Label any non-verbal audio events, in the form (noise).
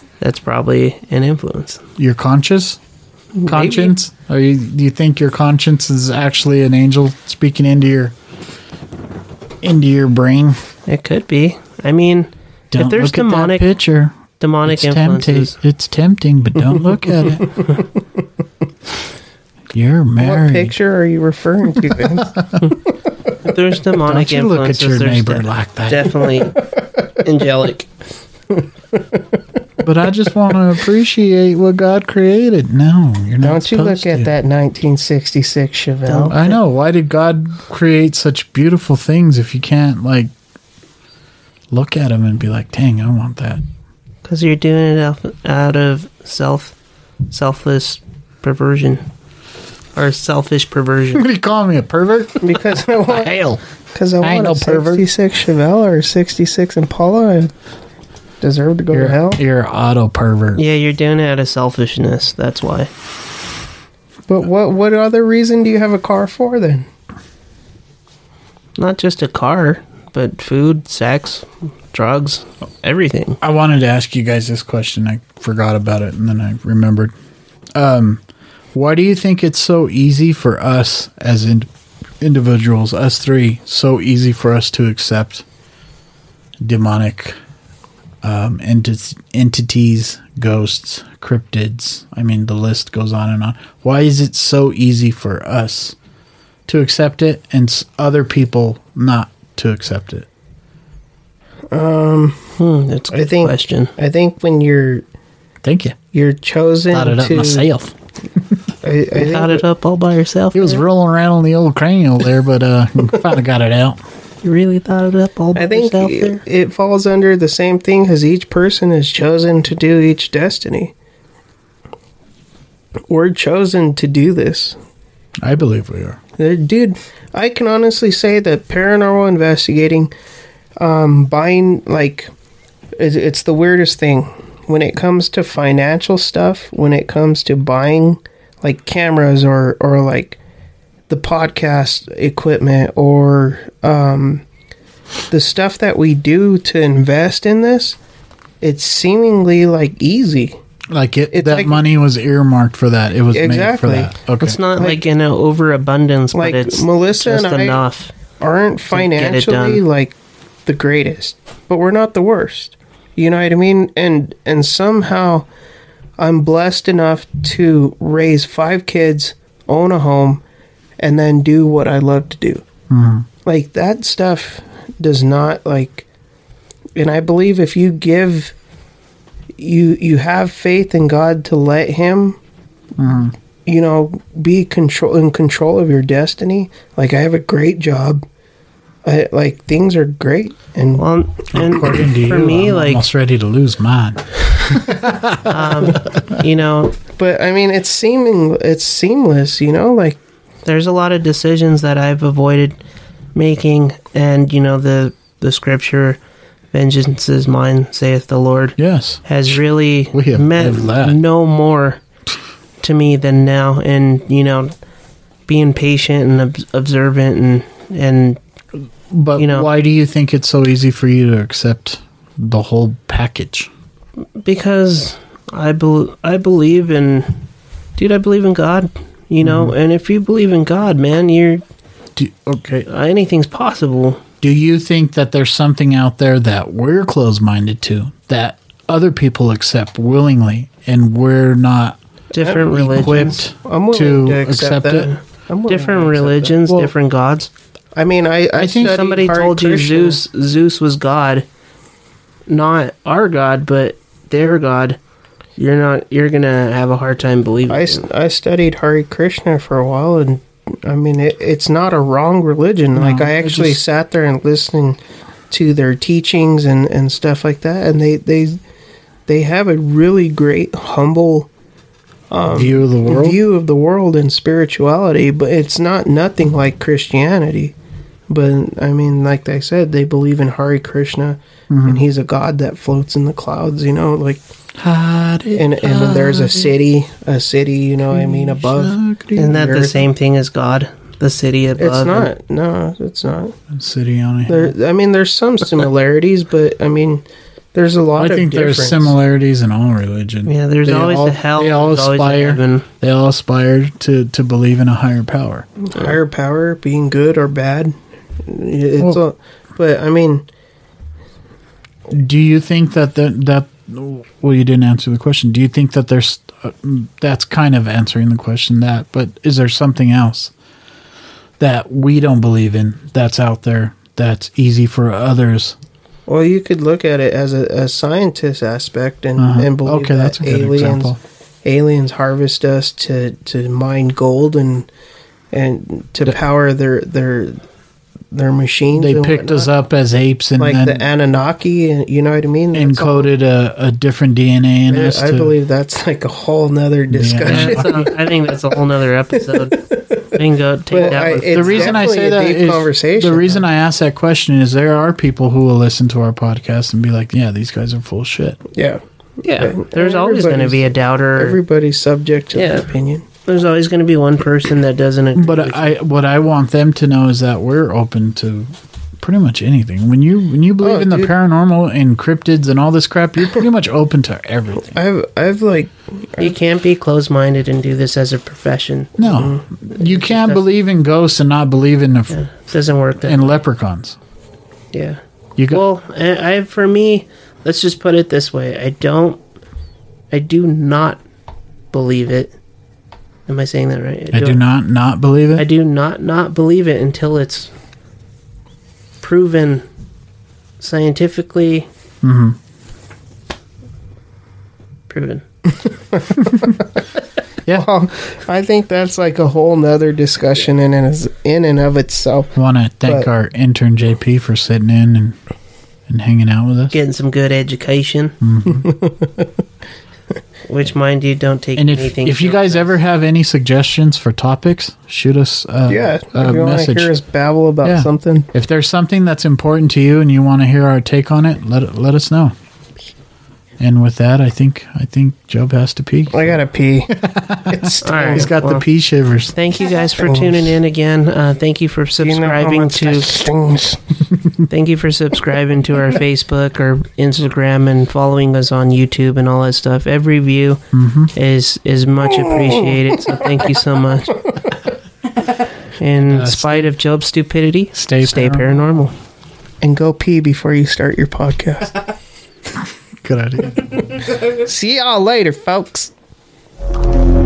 That's probably an influence. Your conscience, conscience. Are you? Do you think your conscience is actually an angel speaking into your into your brain? It could be. I mean, Don't if there's look demonic at that picture. It's demonic tempting. influences, It's tempting, but don't look at it. You're married. What picture are you referring to, Vince? (laughs) if there's demonic Don't you look at influences, your there's neighbor de- like that. (laughs) definitely angelic. but I just want to appreciate what God created. No, you're not. Don't you look supposed at to. that 1966 Chevelle? I know. Why did God create such beautiful things if you can't like look at them and be like, "Dang, I want that." (laughs) Because you're doing it out- out of self, selfless perversion, or selfish (laughs) perversion. What do you call me a pervert? Because I want, Hail! because (laughs) I I ain't want a no pervert. 66 Chevelle or a 66 Impala. I deserve to go You're to hell. You're auto pervert. yeah, you're doing it out of selfishness. That's why. But what what other reason do you have a car for then? not just a car, but food, sex, drugs, everything. I wanted to ask you guys this question. I forgot about it and then I remembered. Um, why do you think it's so easy for us as in- individuals, us three, so easy for us to accept demonic um, enti- entities, ghosts, cryptids? I mean, the list goes on and on. Why is it so easy for us to accept it and s- other people not to accept it? Um, Hmm, that's a I good think question. I think when you're Thank you. you're chosen Thought it up to myself. I, I think Got it up all by yourself. It was rolling around on the old cranial there, but uh, (laughs) finally got it out. You really thought it up all by I think yourself there? it, it falls under the same thing as each person is chosen to do each destiny. We're chosen to do this. I believe we are. Uh, Dude, I can honestly say that paranormal investigating, um, buying, like, it- it's the weirdest thing. When it comes to financial stuff, when it comes to buying, like, cameras or, or like, the podcast equipment or um, the stuff that we do to invest in this, it's seemingly, like, easy. Like it, It's that like- money was earmarked for that. It was Exactly. made for that. Okay. It's not like, in an overabundance, like, but it's Melissa just and I- enough. aren't get it financially done. like the greatest, but we're not the worst. You know what I mean? And and somehow I'm blessed enough to raise five kids, own a home, and then do what I love to do. Like that stuff does not like and I believe if you give you you have faith in God to let him Mm-hmm. you know be control in control of your destiny like i have a great job I, like things are great and Well, and According to for you, me, I'm like almost ready to lose mine. you know, but i mean it's seeming it's seamless you know like there's a lot of decisions that I've avoided making, and you know the the scripture, "Vengeance is mine," saith the Lord, Yes. has really We have lived that. meant no more to me than now, and you know, being patient and ob- observant and and But You know- why do you think it's so easy for you to accept the whole package? because I bel I believe in, dude, I believe in God. You know, Mm-hmm. and if you believe in God, man, you're uh, Do, okay. anything's possible. Do you think that there's something out there that we're closed minded to that other people accept willingly and we're not Different religions, equipped i'm to, willing to, accept, accept, that it? I'm willing different to accept religions, Well, different gods. that. i mean i i, I think think Somebody told you Zeus Zeus was God, not our God, but their God. You're not. You're gonna have a hard time believing. I, it. s- I studied Hare Krishna for a while, and I mean, it, it's not a wrong religion. like, I it actually just- sat there and listened to their teachings and, and stuff like that, and they, they they have a really great, humble View of the world? view of the world and spirituality, but it's not nothing like Christianity. But I mean, like I said, they believe in Hare Krishna, Mm-hmm. and he's a god that floats in the clouds. You know, like Ah, and and there's a city, a city. You know, what I mean, above. Isn't that the earth. same thing as God? The city above. It's and- not. No, it's not. City on a hill. There, I mean, there's (laughs) some similarities, but I mean, there's a lot I of think there's difference. similarities in all religion. Yeah, there's They always all- a hell. They all there's always a aspire. heaven. They all aspire to to believe in a higher power. higher power being good or bad. It's Well- all, but I mean, Do you think that the, that well, you didn't answer the question. Do you think that there's uh, that's kind of answering the question that, but is there something else that we don't believe in that's out there that's easy for others? well, you could look at it as a, a scientist aspect and, Uh-huh. and believe Okay, that that's a good aliens example. aliens harvest us to to mine gold and and to power their their their machines. They and picked us whatnot. up as apes and like then the Anunnaki, and you know what I mean. That's all- encoded a, a different DNA in I, us. I to- believe that's like a whole nother discussion. (laughs) That's a- I think that's a whole nother (laughs) episode. We can go take But that I- one. it- the It's reason I definitely say a that deep is conversation, the reason I ask that question is there are people who will listen to our podcast and be like, "Yeah, these guys are full of shit." yeah, yeah, there's always going to be a doubter. everybody's subject to Yeah. their opinion. there's always going to be one person that doesn't. Agree But uh, I, what I want them to know is that we're open to pretty much anything. When you when you believe Oh, in the dude. paranormal and cryptids and all this crap, you're pretty much open to everything. I've I've like you can't be closed-minded and do this as a profession. No, you can't believe in ghosts and not believe in the, f It doesn't work that. in leprechauns. yeah. You got Well, I, I for me, let's just put it this way: I don't, I do not believe it. Am I saying that right? I do not not believe I it. do not not believe it until it's proven scientifically Mm-hmm. proven. (laughs) Well, I think that's like a whole nother discussion in and is- in and of itself. Want to thank But- our intern JP for sitting in and and hanging out with us. Getting some good education. Which, mind you, don't take And if anything. if you from guys us. ever have any suggestions for topics, shoot us uh, a Yeah, if you want to message. hear us babble about Yeah. something, If there's something that's important to you and you want to hear our take on it, let let us know. And with that, I think I think Job has to pee. I gotta pee. it's All right. He's got well, the pee shivers. Thank you guys for tuning in again. Uh, thank you for subscribing to. things. Thank you for subscribing to our Facebook or Instagram and following us on YouTube and all that stuff. Every view is is much appreciated. So thank you so much. In spite of Job's stupidity, stay stay paranormal. paranormal. and go pee before you start your podcast. Good idea. See y'all later, folks. To